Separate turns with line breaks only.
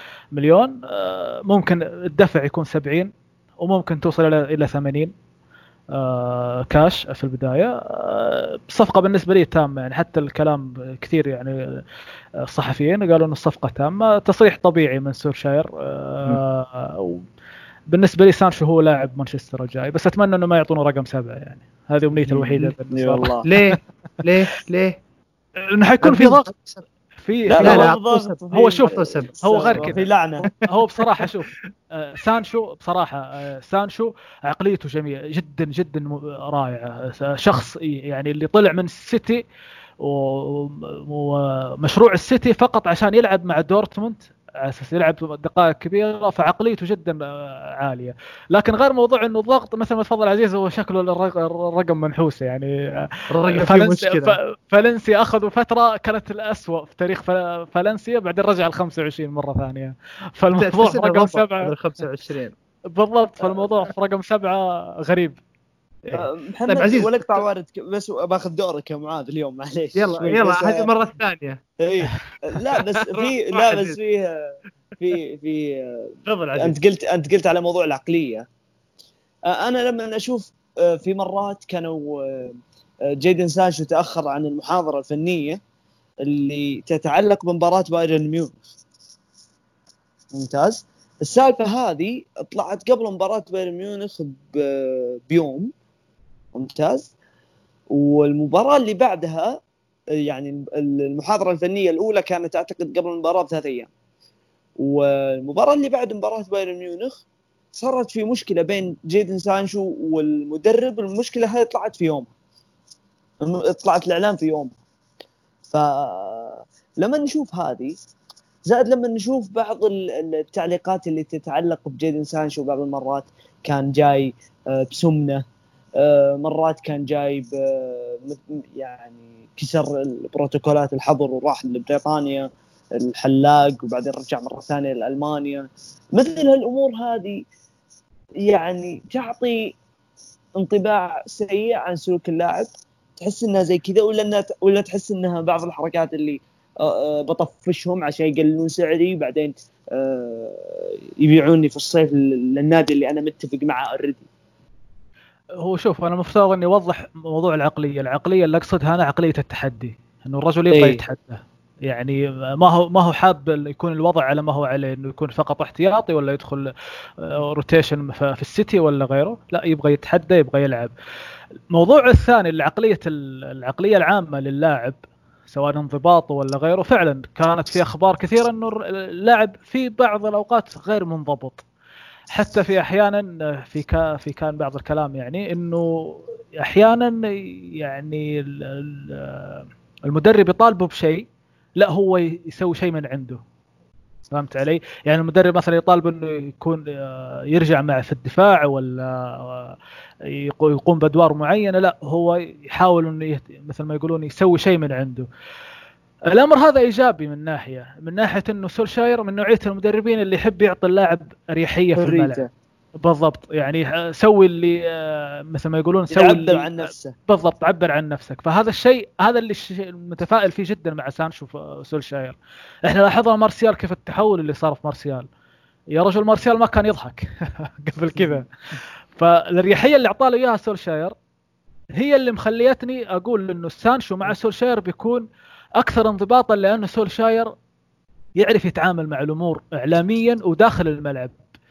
مليون آه، ممكن الدفع يكون 70 وممكن توصل إلى إلى 80 آه كاش في البداية. آه صفقة بالنسبة لي تامة يعني حتى الكلام كثير يعني الصحفيين آه، قالوا إن الصفقة تامة. تصريح طبيعي من سورشاير. آه بالنسبة لي سانشو هو لاعب مانشستر الجاي بس أتمنى إنه ما يعطونه رقم سبعة يعني. هذه أمنيتي الوحيدة
بالنسبة لي. ليه؟ ليه؟ ليه؟
إنه حيكون في ضغط. في
لا لا, لا,
هو شوف هو غير كذا.
في لعنة.
هو بصراحة شوف آه، سانشو بصراحة آه، سانشو عقليته جميلة جدا جدا رائعة. شخص يعني اللي طلع من السيتي ومشروع السيتي فقط عشان يلعب مع دورتموند. على أساس يلعب دقائق كبيرة فعقليته جدا عالية. لكن غير موضوع إنه الضغط مثل ما تفضل عزيز هو شكله الرقم منحوس يعني. فالنسي, فالنسي أخذوا فترة كانت الاسوء في تاريخ فالنسيا بعدين رجع ال 25 مرة ثانية. فالموضوع رقم سبعه
25
بالضبط فالموضوع في رقم سبعة غريب.
محمد طيب عزيز ولا أقطع وارد بس باخذ دورك يا معاذ اليوم معليش.
يلا يلا هذه المره الثانية
اي لا بس في لا بس في في في تفضل أنت قلت أنت قلت على موضوع العقلية. آه، أنا لما أشوف آه، في مرات كانوا جيدن سانشو تأخر عن المحاضرة الفنية اللي تتعلق بمباراة بايرن ميونخ. ممتاز. السالفة هذه طلعت قبل مباراة بايرن ميونخ بيوم. ممتاز. والمباراة اللي بعدها يعني المحاضرة الفنية الأولى كانت أعتقد قبل المباراة بثلاث أيام. والمباراة اللي بعد مباراة بايرن ميونخ صارت في مشكلة بين جيدن سانشو والمدرب. المشكلة هذه طلعت في يوم طلعت الإعلام في يوم فلما نشوف هذه زائد لما نشوف بعض التعليقات اللي تتعلق بجيدن سانشو بعض المرات كان جاي آه، بسمنة مرات كان جايب آه، يعني كسر بروتوكولات الحظر وراح لبريطانيا الحلاق وبعدين رجع مرة ثانية لألمانيا. مثل هالأمور هذه يعني تعطي انطباع سيء عن سلوك اللاعب. تحس إنها زي كذا ولا ولا تحس إنها بعض الحركات اللي آه، بطفشهم عشان يقللون سعري بعدين يبيعوني في الصيف للنادي اللي أنا متفق معه اوريدي
هو شوف أنا مفترض إني أوضح موضوع العقلية، العقلية اللي أقصدها أنا عقلية التحدي، إنه الرجل يبغى إيه. يتحدى يعني ما هو ما هو حاب يكون الوضع على ما هو عليه إنه يكون فقط احتياطي ولا يدخل روتيشن آه، في السيتي ولا غيره، لا يبغى يتحدى يبغى يلعب. الموضوع الثاني العقلية العقلية العامة للاعب سواء انضباطه ولا غيره فعلا كانت في أخبار كثيرة إنه اللاعب في بعض الأوقات غير منضبط حتى في أحيانا في كا في كان بعض الكلام يعني إنه أحيانا يعني المدرب يطالبه بشيء لا هو يسوي شيء من عنده فهمت علي؟ يعني المدرب مثلا يطالب إنه يكون يرجع معه في الدفاع ولا يقوم بأدوار معينة لا هو يحاول إنه مثل ما يقولون يسوي شيء من عنده. الأمر هذا إيجابي من ناحية من ناحية إنه سولشاير من نوعية المدربين اللي يحب يعطي اللاعب أريحية في الملعب. بالضبط. يعني سوي اللي آه، مثل ما يقولون سوي
اللي عن نفسه.
بالضبط عبر عن نفسك. فهذا الشيء هذا اللي متفائل فيه جدا مع سانشو سولشاير. إحنا لاحظنا مارسيال كيف التحول اللي صار في مارسيال. يا رجل مارسيال ما كان يضحك قبل كذا. فالأريحية اللي أعطاه إياها سولشاير هي اللي مخليتني أقول إنه سانشو مع سولشاير بيكون أكثر انضباطا لأنه سولشاير يعرف يتعامل مع الأمور اعلاميا وداخل الملعب.